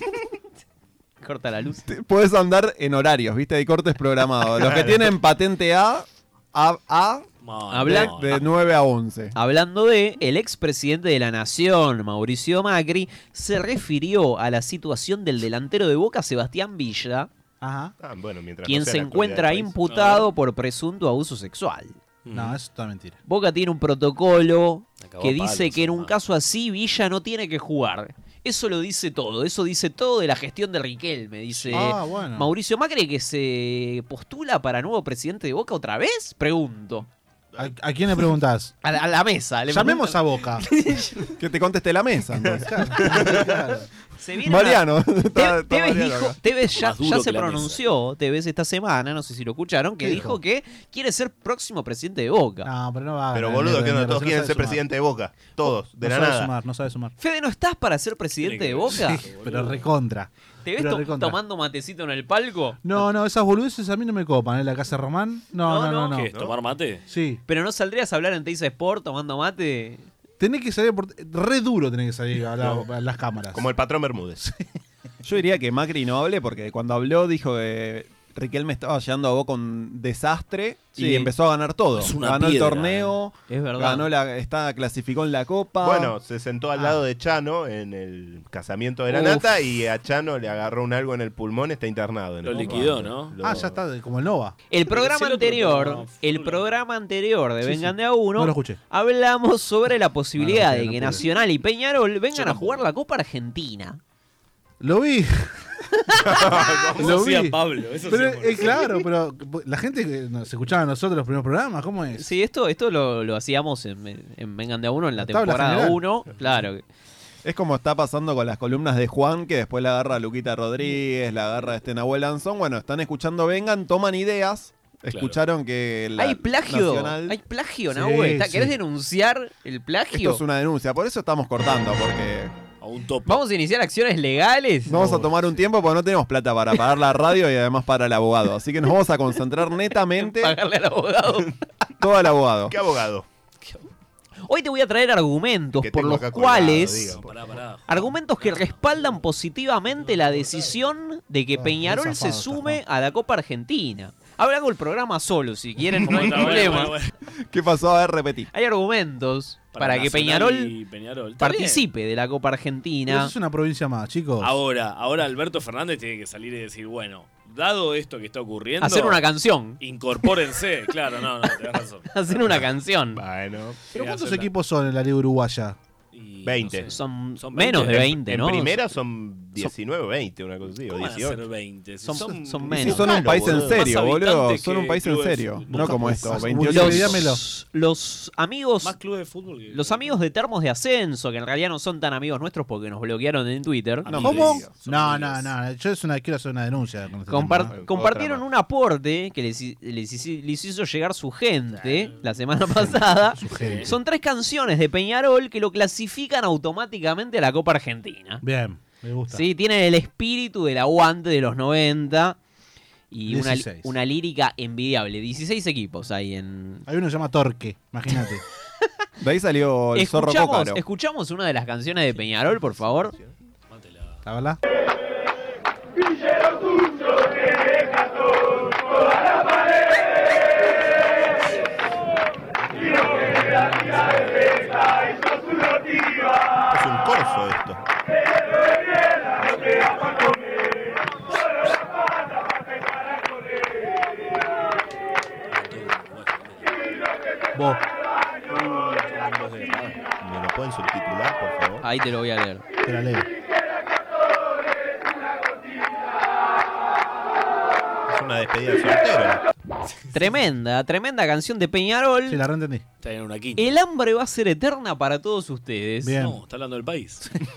Corta la luz. Te- Podés andar en horarios, ¿viste? Hay cortes programados. Los que tienen patente A, A, A Hablan- de, de 9 a 11. Hablando de, el expresidente de la Nación, Mauricio Macri, se refirió a la situación del delantero de Boca, Sebastián Villa, Ajá. Ah, bueno, mientras quien no sea se la encuentra actualidad del país. imputado por presunto abuso sexual. No, eso está mentira. Boca tiene un protocolo Acabó que a dice palos, que en un caso así Villa no tiene que jugar. Eso lo dice todo, eso dice todo de la gestión de Riquelme, dice Ah, bueno. Mauricio Macri que se postula para nuevo presidente de Boca otra vez, pregunto. ¿A, a quién le preguntás? A la, a la mesa. le Llamemos a Boca. que te conteste la mesa. entonces. Se viene Mariano, una- está- Te- está Tevez Mariano dijo- acá. Tevez ya, Más duro ya se que la mesa. pronunció, Tevez esta semana, no sé si lo escucharon, que ¿Qué dijo? dijo? Ah. que quiere ser próximo presidente de Boca. No, pero no va. Pero boludo, que no, todos quieren sabe ser sumar. presidente de Boca. Todos, de no la sabe nada. sumar, no sabe sumar. Fede, ¿no estás para ser presidente de Boca? Sí, pero recontra. ¿Te ves pero to- recontra. tomando matecito en el palco? No, no, esas boludeces a mí no me copan, ¿eh? La Casa Román. No, no, no. no, ¿Qué es, tomar mate? Sí. ¿Pero no saldrías a hablar en Teisa Sport tomando mate? Tenés que salir por... Re duro tenés que salir a, la- a las cámaras. Como el patrón Bermúdez. Yo diría que Macri no hable porque cuando habló dijo que Riquelme estaba llegando a Boca un desastre Sí. y empezó a ganar todo. Es una Ganó el piedra, torneo, eh. es verdad. Ganó la, está, clasificó en la Copa. Bueno, se sentó al lado de Chano en el casamiento de la Uf. nata y a Chano le agarró un algo en el pulmón, está internado. En Lo el liquidó, hospital. ¿no? Lo- Ah, ya está, como el Nova. El Pero es programa el otro anterior, programa, el programa anterior de Sí, Vengan sí. de a uno, No lo escuché. hablamos sobre la posibilidad No, no escuché, de que no pude. Nacional y Peñarol vengan a jugar la Copa Argentina. Lo vi. Eso hacía Pablo, eso pero, hacía Pablo. eh, claro, pero la gente que nos escuchaba a nosotros los primeros programas, ¿cómo es? Sí, esto, esto lo, lo hacíamos en, en Vengan de a uno en la La tabla temporada general. 1, claro. Es como está pasando con las columnas de Juan, que después la agarra Luquita Rodríguez, la agarra este Nahuel Anzón. Bueno, están escuchando, vengan, toman ideas. Escucharon que la hay plagio, Nacional- hay plagio, Sí, Nahue. Está- ¿Querés sí. denunciar el plagio? Esto es una denuncia, por eso estamos cortando, porque ¿Vamos a iniciar acciones legales? nos vamos a tomar un tiempo porque no tenemos plata para pagar la radio y además para el abogado. Así que nos vamos a concentrar netamente Pagarle al abogado. todo al abogado. ¿Qué abogado? Hoy te voy a traer argumentos por tengo los acá colgado, cuales. digo, Argumentos que respaldan positivamente la decisión de que Peñarol se zafado, sume a la Copa Argentina. Ahora hago el programa solo, si quieren, no hay Bueno, bueno, problema. bueno, ¿Qué pasó? A ver, repetí. Hay argumentos para, que Nacional Peñarol y Pues Peñarol. Está participe de la Copa Argentina. Eso es una provincia más, chicos. Ahora, ahora Alberto Fernández tiene que salir y decir, bueno, dado esto que está ocurriendo. Hacer una canción. Incorpórense, claro, no, no, tenés razón. Hacer Ah, una canción. Bueno. ¿Pero cuántos equipos son en la Liga Uruguaya? 20. Son, menos de En- 20, en ¿no? primera son 19, 20, una cosa así, o ¿Cómo van a ser 18. 20? Si Son- son, son Sí, son un país en serio, boludo. Son un país en serio. No como esto. 28 Los, los amigos. Más clubes de fútbol que. Los amigos de Termos de Ascenso, que en realidad no son tan amigos nuestros porque nos bloquearon en Twitter. ¿Cómo? No, no, no. Yo es una, quiero hacer una denuncia. Con este Compar- tema. compartieron un aporte que les, hi- les hici- les hizo llegar su gente la semana pasada. gente. Son tres canciones de Peñarol que lo clasifican automáticamente a la Copa Argentina. Bien, me gusta. Sí, tienen el espíritu del aguante de los 90 y una, 16. una lírica envidiable. 16 equipos ahí en... Hay uno que se llama Torque, imagínate. De ahí salió el zorro Escuchamos, cócaro. escuchamos una de las canciones de Peñarol, por favor. ¿La verdad? Es un corso esto. Vos. ¿Me lo pueden subtitular, por favor? Ahí te lo voy a leer. Te la leo. Es una despedida de soltero. Tremenda, tremenda canción de Peñarol. Sí, la reentendí. Está en una quinta. El hambre va a ser eterna para todos ustedes. Bien. No, está hablando del país.